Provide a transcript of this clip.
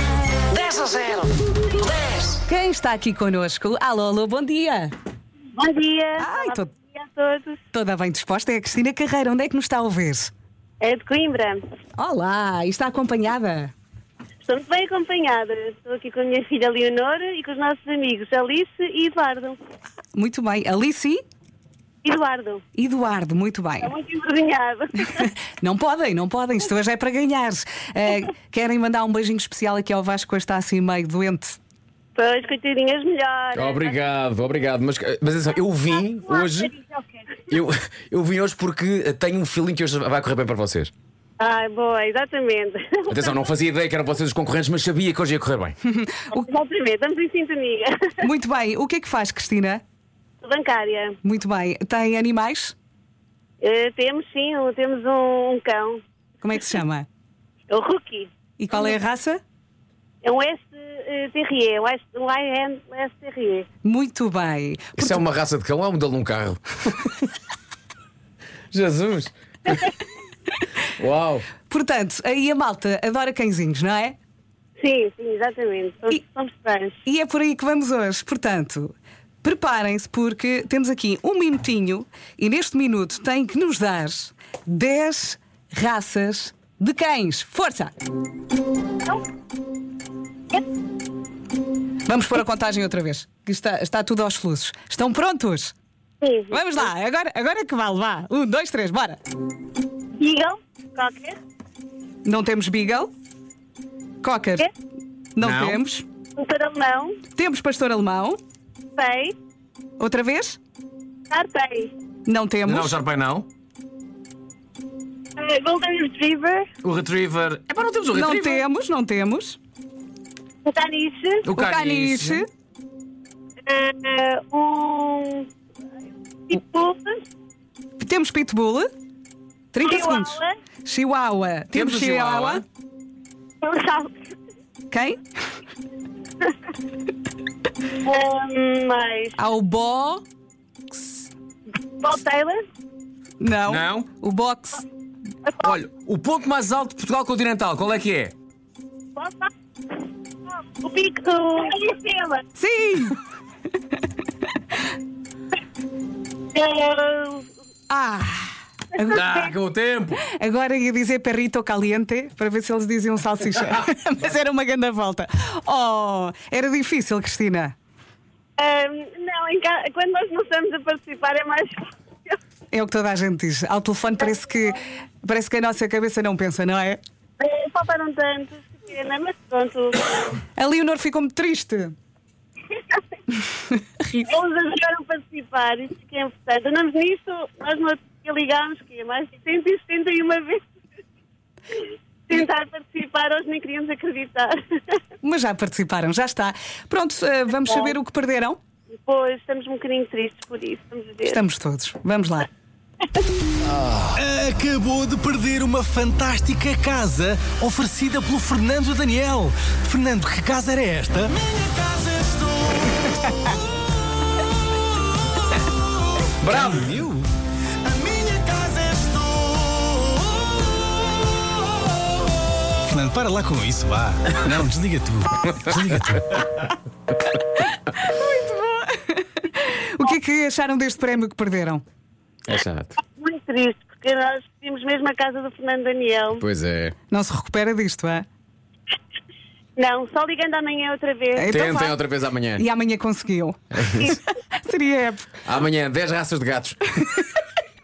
10 a 0. 10. Quem está aqui connosco? Alô, alô, bom dia. Bom dia. Ai, Olá, tô- Bom dia a todos. Toda bem disposta é a Cristina Carreira. Onde é que nos está a ouvir? É de Coimbra. Olá, e está acompanhada? Estou muito bem acompanhada. Estou aqui com a minha filha Leonor e com os nossos amigos Alice e Eduardo. Muito bem. Alice Eduardo, e Eduardo, muito bem. está muito envergonhado. Não podem, não podem. Isto hoje é para ganhar. Eh, querem mandar um beijinho especial aqui ao Vasco, hoje está assim meio doente. pois, coitadinhas melhores. Obrigado, obrigado. Mas, eh, mas atenção, eu vim hoje. Eu, eu vim hoje porque tenho um feeling que hoje vai correr bem para vocês. Ai, Ah, boa, exatamente. Atenção, não fazia ideia que eram vocês os concorrentes, mas sabia que hoje ia correr bem. Exatamente, estamos em sintonia. Muito bem. O que é que faz, Cristina? Bancária. Muito bem. Tem animais? Eh, temos sim, um- temos um, um cão. Como é que se chama? É o Rookie. E qual é a raça? É um STRE, um S- um IN STRE. Muito bem. Isso é uma raça de cão, é um modelo num carro. Jesus! Uau! Portanto, aí a malta adora cãezinhos, não é? Sim, sim, exatamente. Somos, E- somos fãs. E é por aí que vamos hoje. Portanto, preparem-se porque temos aqui um minutinho e neste minuto tem que nos dar 10 raças de cães. Força! Vamos pôr a contagem outra vez, que está, está tudo aos fluxos. Estão prontos? Sim, sim. Vamos lá, agora, agora é que vale, vá. Um, dois, três, bora! Digam qualquer. Não temos Beagle? Cocker? Quê? Não, Não. temos. Um caramão, Temos Pastor Alemão? pei, Outra vez? tarpei, Não temos. Não, Jarpai não. eh, golden retriever, O Retriever. É pá, não temos o Não Retriever. temos, não temos. caniche, O caniche. eh, um tipo, pitbull, Temos pitbull. 30 Chihuahua. segundos. Chihuahua. Temos, o chihuahua. Chihuahua. um sal- Quem? eh, mais Há Ah, o bó. Paul Taylor, Não. Não. O box. Olha, o ponto mais alto de Portugal continental, qual é que é? Opa. o pico, a estrela, Sim! eh, Ah! Ah, acabou o tempo! Agora ia dizer perrito caliente para ver se eles diziam salsicha. Mas era uma grande volta. Oh, era difícil, Cristina. eh, não, em ca- quando nós não estamos a participar é mais fácil. É o que toda a gente diz. Ao telefone parece que, parece que a nossa cabeça não pensa, não é? Eh, Faltaram tantos, que pena, mas pronto, A Leonor ficou-me triste. Ri-se. Eles ajudaram a participar, isso que é importante. Andamos nisso, nós no outro dia ligámos que é mais de 171 vezes. Tentar participar, hoje nem queríamos acreditar. Mas já participaram, já está. Pronto, eh, vamos saber o que perderam? Pois, estamos um bocadinho tristes por isso, vamos ver. Estamos todos. Vamos lá. Acabou de perder uma fantástica casa oferecida pelo Fernando Daniel. Fernando, que casa era esta? Bravo! Fernando, para lá com isso, vá. Não, desliga tu. Desliga tu. O que é que acharam deste prémio que perderam? É chato. Muito tristes, porque nós pedimos mesmo a casa do Fernando Daniel. Pois é. Não se recupera disto, é? Não, só ligando amanhã outra vez. Então vá. Tentem outra vez amanhã. E amanhã conseguiu. É Seria épico. Amanhã, 10 raças de gatos.